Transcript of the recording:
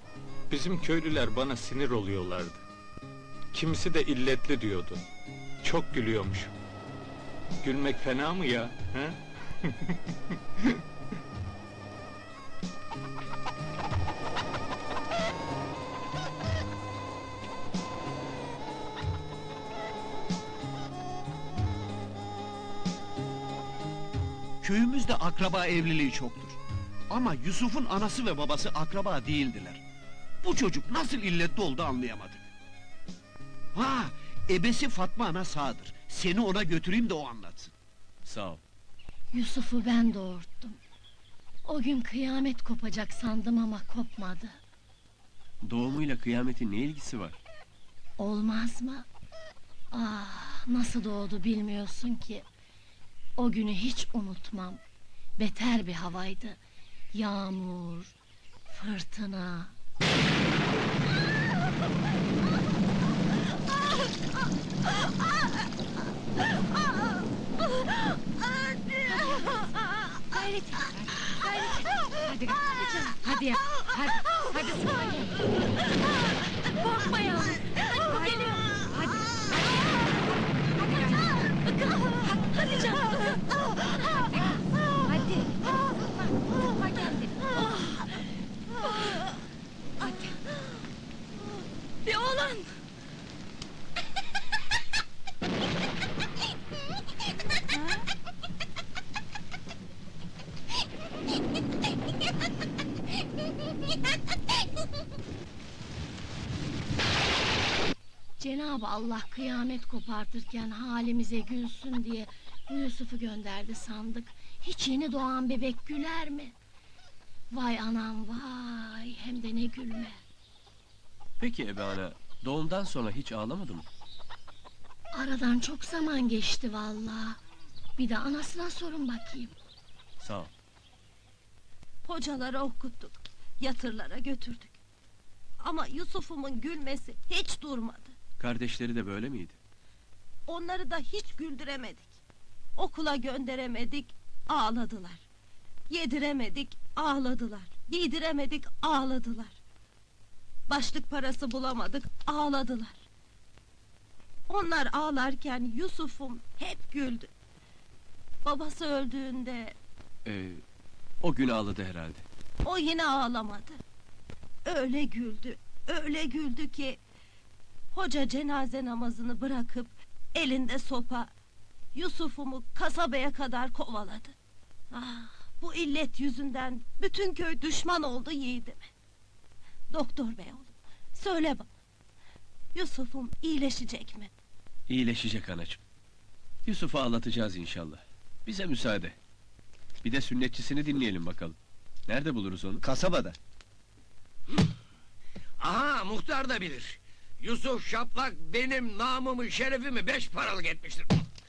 Bizim köylüler bana sinir oluyorlardı. Kimisi de illetli diyordu. Çok gülüyormuşum. Gülmek fena mı ya? He? Köyümüzde akraba evliliği çoktur. Ama Yusuf'un anası ve babası akraba değildiler. Bu çocuk nasıl illetli oldu anlayamadık. Ha, ebesi Fatma ana sağdır. Seni ona götüreyim de o anlatsın. Sağ ol. Yusuf'u ben doğurttum. O gün kıyamet kopacak sandım ama kopmadı. Doğumuyla kıyametin ne ilgisi var? Olmaz mı? Ah, nasıl doğdu bilmiyorsun ki. O günü hiç unutmam. Beter bir havaydı. Yağmur, fırtına. Gayret et. Gayret et. Hadi hadi canım. Hadi yap. Hadi. Hadi sonra gel. Korkma yavrum. Hadi geliyor. Hadi. Hadi canım. Hadi. Tutma kendini. Hadi. Bir oğlan. Cenab-ı Allah kıyamet kopartırken halimize gülsün diye Yusuf'u gönderdi sandık. Hiç yeni doğan bebek güler mi? Vay anam vay hem de ne gülme. Peki Ebe Ana, doğumdan sonra hiç ağlamadı mı? Aradan çok zaman geçti vallahi. Bir de anasına sorun bakayım. Sağ ol. Hocalara okuttuk, yatırlara götürdük. Ama Yusuf'umun gülmesi hiç durmadı. Kardeşleri de böyle miydi? Onları da hiç güldüremedik. Okula gönderemedik, ağladılar. Yediremedik, ağladılar. Giydiremedik, ağladılar. Başlık parası bulamadık, ağladılar. Onlar ağlarken Yusuf'um hep güldü. Babası öldüğünde Ee, o gün ağladı herhalde. O yine ağlamadı. Öyle güldü, öyle güldü ki... Hoca cenaze namazını bırakıp elinde sopa Yusuf'umu kasabaya kadar kovaladı. Ah, bu illet yüzünden bütün köy düşman oldu yiğidime. Doktor bey oğlum, söyle bana. Yusuf'um iyileşecek mi? İyileşecek anacığım. Yusuf'u ağlatacağız inşallah. Bize müsaade. Bir de sünnetçisini dinleyelim bakalım. Nerede buluruz onu? Kasabada. Aha muhtar da bilir. Yusuf Şaplak benim namımı şerefimi beş paralık etmiştir.